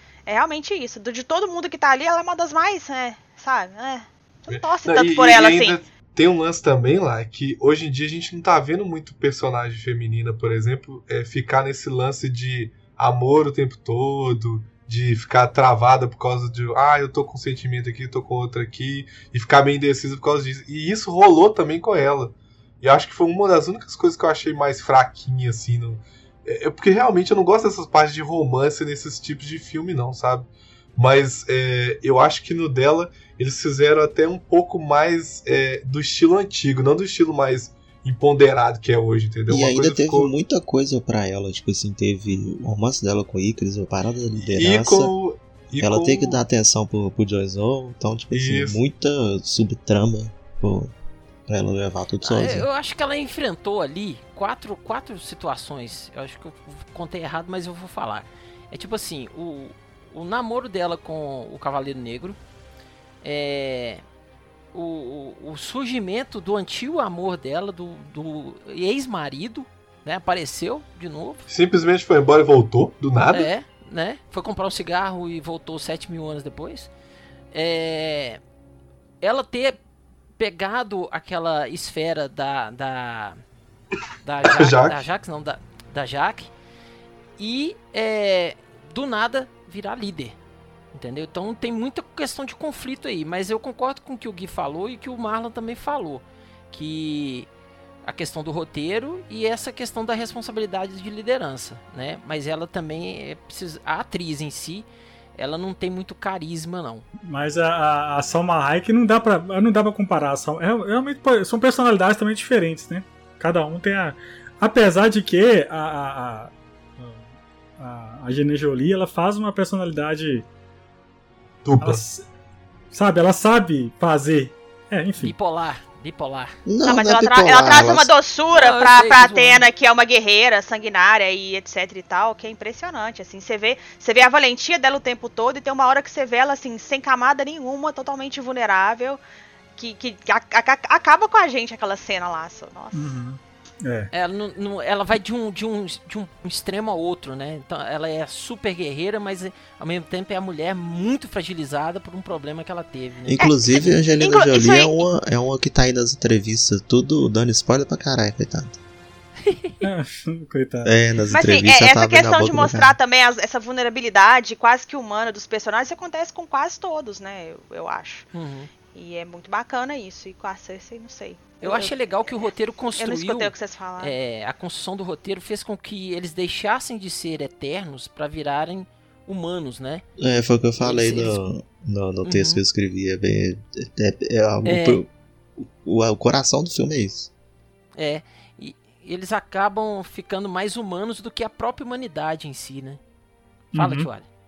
é realmente isso. De todo mundo que tá ali, ela é uma das mais, é, sabe? É, não torce não, tanto e, por ela assim. Tem um lance também lá que hoje em dia a gente não tá vendo muito personagem feminina, por exemplo, é, ficar nesse lance de amor o tempo todo, de ficar travada por causa de, ah, eu tô com um sentimento aqui, tô com outro aqui, e ficar meio indecisa por causa disso. E isso rolou também com ela. E acho que foi uma das únicas coisas que eu achei mais fraquinha, assim, no, é, é porque realmente eu não gosto dessas partes de romance nesses tipos de filme, não, sabe? Mas é, eu acho que no dela eles fizeram até um pouco mais é, do estilo antigo, não do estilo mais empoderado que é hoje, entendeu? E Uma ainda teve ficou... muita coisa para ela, tipo assim, teve o romance dela com o Icarus, a parada da liderança. E com, e ela com... tem que dar atenção pro, pro Joyzão, então, tipo assim, Isso. muita subtrama pro, pra ela levar tudo ah, sozinha. Eu acho que ela enfrentou ali quatro, quatro situações. Eu acho que eu contei errado, mas eu vou falar. É tipo assim, o, o namoro dela com o Cavaleiro Negro, é, o, o, o, surgimento do antigo amor dela, do, do ex-marido, né? Apareceu de novo. Simplesmente foi embora e voltou, do nada. É, né? Foi comprar um cigarro e voltou 7 mil anos depois. É, ela ter pegado aquela esfera da. da. da, Jaque, da Jax, não, da, da Jaque, e é, do nada virar líder. Entendeu? Então tem muita questão de conflito aí, mas eu concordo com o que o Gui falou e que o Marlon também falou. Que a questão do roteiro e essa questão da responsabilidade de liderança, né? Mas ela também é precisa, a atriz em si, ela não tem muito carisma não. Mas a, a, Salma Hayek não dá para não dá para comparar, são é, realmente são personalidades também diferentes, né? Cada um tem a apesar de que a a, a, a Gene Jolie ela faz uma personalidade Dupla. Ela, sabe, ela sabe fazer. É, enfim. Bipolar. Bipolar. Não, não mas não ela, é tra bipolar, ela, traz uma doçura não, pra, pra Atena, que é uma guerreira sanguinária e etc e tal, que é impressionante, assim. Você vê, você vê a valentia dela o tempo todo e tem uma hora que você vê ela, assim, sem camada nenhuma, totalmente vulnerável, que, que, que a, a, acaba com a gente aquela cena lá. Nossa. Uhum. É. Ela, não, não, ela vai de um, de, um, de um extremo a outro, né? Então ela é super guerreira, mas ao mesmo tempo é a mulher muito fragilizada por um problema que ela teve. Né? Inclusive, a Angelina Inclu Jolie é uma, é uma que tá aí nas entrevistas, tudo dando spoiler pra caralho, coitado. Coitado. É, nas Mas sim, é, essa questão de mostrar também as, essa vulnerabilidade quase que humana dos personagens acontece com quase todos, né? Eu, eu acho. Uhum. E é muito bacana isso. E com a Cersei, não sei. Eu, eu achei legal que o roteiro construiu. Eu não escutei o que vocês falaram. É, a construção do roteiro fez com que eles deixassem de ser eternos para virarem humanos, né? É, foi o que eu falei eles, no, no, no, texto uhum. que eu escrevi. É, bem, é, é, é o, o, o, coração do filme é isso. É, e eles acabam ficando mais humanos do que a própria humanidade em si, né? Fala, uhum.